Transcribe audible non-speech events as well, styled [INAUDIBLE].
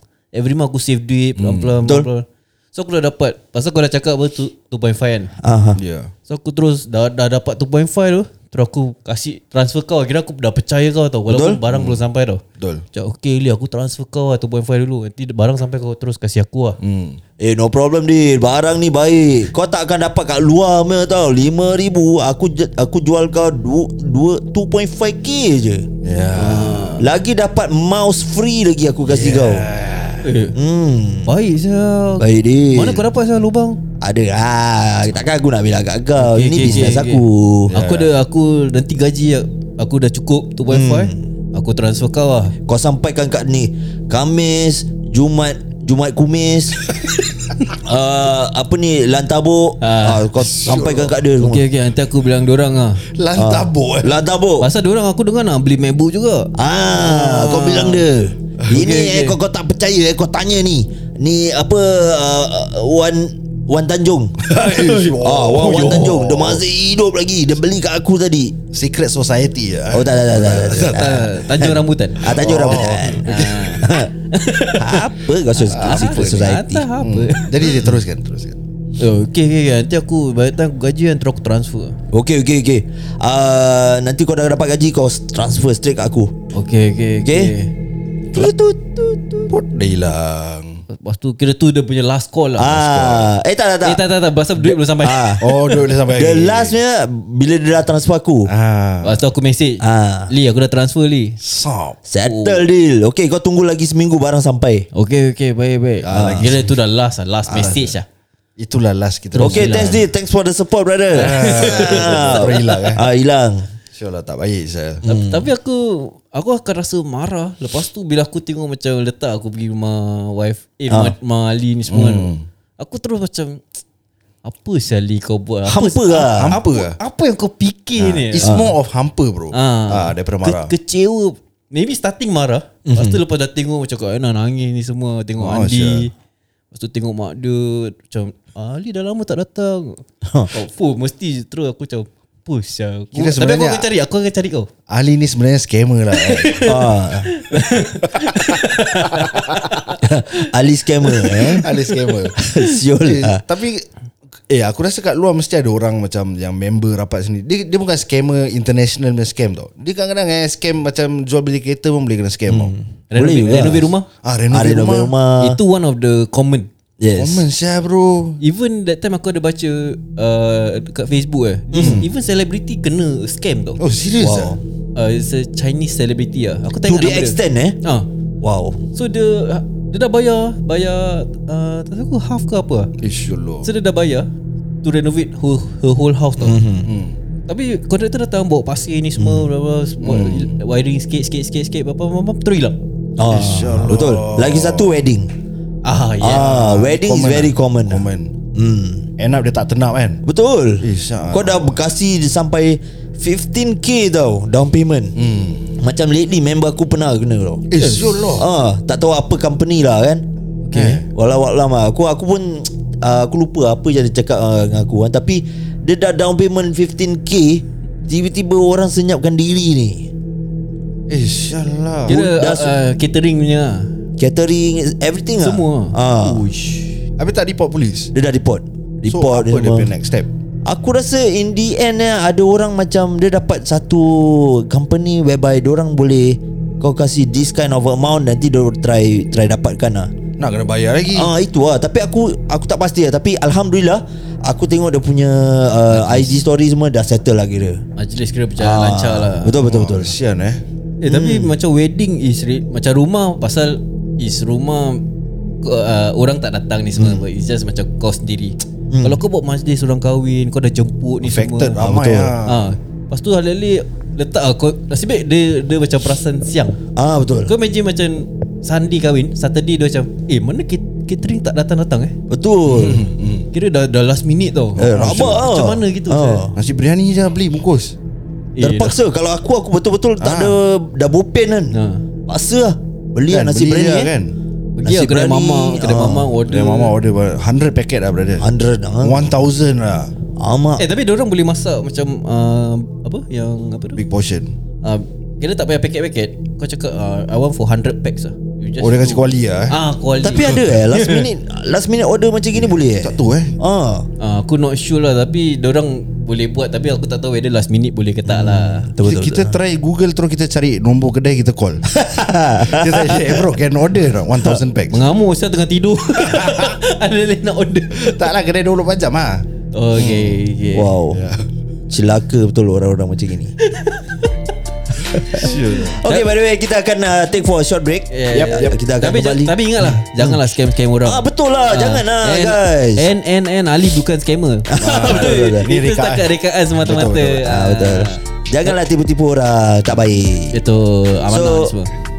Every month aku save duit Pelan-pelan pelan-pelan. So aku dah dapat Pasal kau dah cakap apa tu 2.5 kan Aha. Ya So aku terus Dah, dah dapat 2.5 tu Terus aku kasih transfer kau Kira aku dah percaya kau tau Walaupun Betul? barang hmm. belum sampai tau Betul Macam okay Lee aku transfer kau lah 2.5 dulu Nanti barang sampai kau terus kasih aku lah hmm. Eh no problem dir Barang ni baik Kau tak akan dapat kat luar punya tau 5 ribu Aku je- aku jual kau du- dua- 2.5k je Ya Lagi dapat mouse free lagi aku kasih Ya. kau eh, Hmm Baik sah Baik dir Mana kau dapat sah lubang Ada lah Takkan aku nak bilang kat kau Okay, Ini okay, bisnes okay, okay. aku Oh, Aku ada aku nanti gaji aku dah cukup 2.5 Aku transfer kau lah Kau sampaikan kat ni Kamis Jumat Jumat kumis uh, apa ni lantabuk Ah. uh, kau sampaikan kat dia Okay okay. okay Nanti aku bilang dorang lah Lantabuk [LAUGHS] eh. Lantabuk Pasal dorang aku dengar nak beli MacBook juga Ah, kau bilang dia. Ini Okey, eh okey. kau kau tak percaya eh kau tanya ni. Ni apa uh, Wan Wan Tanjung. Eh, Ah, Wan, Wan yo. Tanjung Dia masih hidup lagi Dia beli kat aku tadi Secret Society eh. Oh tak tak tak tak, tak, [LAUGHS] tak. Ah, Tanjung rambutan Ah, Tanjung Oh. Rambutan Ah. [LAUGHS] Apa kau sus- secret society Tak apa [LAUGHS] Jadi dia teruskan Teruskan Oh, Okay okay okay. Nanti aku By the time aku gaji Nanti aku transfer Okay okay okay uh, Nanti kau dah dapat gaji Kau transfer straight kat aku Okay okay okay, Okay. Tu tu tu tu Pot dah hilang Lepas tu kira tu dia punya last call lah Ah, Eh tak tak tak Eh tak tak tak Pasal duit belum sampai Ah. Oh dia boleh sampai The lastnya Bila dia dah transfer aku ah. Lepas tu aku message Ah. Li aku dah transfer Li Sop Settle deal Okay kau tunggu lagi seminggu Barang sampai Okay okay baik baik ah, Kira tu dah last lah Last message lah Itulah last kita lah. Okay thanks deal Thanks for the support brother Ah, sorry, hilang, eh. Ah, Hilang InsyaAllah tak baik saya. Hmm. Tapi aku Aku akan rasa marah Lepas tu bila aku tengok Macam letak aku pergi rumah Wife Eh ha. Ah. Ma, Ma Ali ni semua kan Hmm. Aku terus macam Apa Sally kau buat Apa, Hampa lah Ah. Hampa lah apa yang kau fikir ni It's more of hampa bro ah. Daripada marah Ke, Kecewa Maybe starting marah mm-hmm. Mhm. Lepas tu lepas dah tengok Macam Kak Ana nangis ni semua Tengok Oh, oh, Andi sure. Lepas tu tengok mak dia Macam Ali dah lama tak datang [LAUGHS] oh, fuh, Mesti terus aku macam Push lah aku, Kira Tapi aku sebenarnya- akan cari Aku akan cari kau Ali ni sebenarnya scammer lah [LAUGHS] eh. ah. Ali scammer [COUGHS] eh? Ali scammer [LAUGHS] Siul eh, lah Tapi Eh aku rasa kat luar Mesti ada orang macam Yang member rapat sini Dia, dia bukan scammer International punya scam tau Dia kadang-kadang eh, Scam macam Jual beli kereta pun Boleh kena scam tau Renovate, juga. renovate rumah Hmm. Ah, Ah renovate Renovate rumah, rumah. rumah Itu one of the common Yes Common siya bro Even that time aku ada baca uh, Dekat Facebook eh mm. Hmm. Even celebrity kena scam tau Oh serius wow. Wow. uh, It's a Chinese celebrity lah Aku tak To ingat the nama dia. extent eh Ah, Wow So dia Dia dah bayar Bayar uh, Tak tahu aku half ke apa lah. InsyaAllah So dia dah bayar To renovate her, her whole house tau mm-hmm. Tapi kontraktor datang Bawa pasir ni Hmm. semua mm. blah, blah, buat Wiring sikit Sikit sikit sikit Bapa mama Terus hilang ah, Betul Lagi satu wedding Ah yeah Ah, Wedding is Ya. Common very lah. common lah. Common hmm. End up dia tak turn up kan Betul Eh, syak. Kau dah berkasih dia sampai 15k tau Down payment Hmm. Macam lately member aku pernah kena tau Eh, InsyaAllah Ah, tak tahu apa company lah kan. Okay. Walau walau lah. Aku aku pun ah, aku lupa apa yang dia cakap ah, dengan aku kan. Tapi dia dah down payment 15k tiba-tiba orang senyapkan diri ni. InsyaAllah Kira dah uh, uh, catering punya lah. Catering everything ah. Semua. Ah. Habis tak report polis Dia dah report. So Report apa dia semua. punya next step Aku rasa in the end eh, ada orang macam dia dapat satu company whereby dia orang boleh kau kasih this kind of amount nanti dia try try dapatkan lah. Nak kena bayar lagi Ah itu lah tapi aku aku tak pasti lah tapi alhamdulillah aku tengok dia punya uh, IG story semua dah settle lah kira. Ah, Majlis Ah, kira berjalan lancar lah Betul betul betul. Kesian eh Eh tapi macam wedding is re- macam rumah pasal is rumah uh, orang tak datang ni semua hmm. it's just macam kau sendiri. Hmm. Kalau kau buat majlis orang kahwin, kau dah jemput ni Affected semua. ramai betul. lah Ha. Lepas tu alih-alih letak ah, kau nasib baik dia dia macam perasan siang. Ah betul. Kau imagine macam Sunday kahwin, Saturday dia macam eh mana cat- catering tak datang-datang eh? Betul. Hmm. [LAUGHS] Kira dah, dah last minute tau. Eh, rabak Macam- ah. Macam mana gitu? Ah. Ustaz? Nasi biryani je beli bungkus Eh, Terpaksa kalau aku aku betul-betul Ah. tak ada dah bopen kan. Ha. Paksa lah beli lah Kan, nasi beli biryani lah eh. kan Pergi lah Nasi kedai berani, mama, kedai ah. mama order. Dia mama order about 100 packet lah brother 100 ah. 1000 lah Amak. Eh tapi orang boleh masak macam uh, apa yang apa tu? Big portion Uh, kira tak payah paket-packet. Kau cakap uh, I want for 100 packs lah. You just Oh dia do- kasih kuali lah eh Ah, kuali. Tapi ada eh last minute last minute order macam gini boleh eh? Tak tahu eh Ah. Ah, aku not sure lah tapi orang boleh buat tapi aku tak tahu whether last minute boleh ke tak lah. Hmm, Betul betul. kita, kita try Google terus kita cari nombor kedai kita [LAUGHS] call. kita try eh bro can order tak? 1000 pack. Mengamuk saya tengah tidur. [LAUGHS] ada lain nak order. Taklah lah, kedai 24 jam ah. Hmm. Okay, okay. Wow. Celaka betul orang-orang macam gini. Okay by the way kita akan uh, take for a short break. Yeah, yeah. Kita akan tapi, kembali. ja- tapi ingatlah Janganlah Hmm. scam-scam orang Ah betul Ah, lah, janganlah and, guys. And and and Ali bukan scammer. Ah, betul, betul. Ini Ini rekaan. setakat rekaan semata-mata. Betul, betul, Ah, Betul. Janganlah tipu-tipu orang tak baik. uh, Itu amanah So- semua.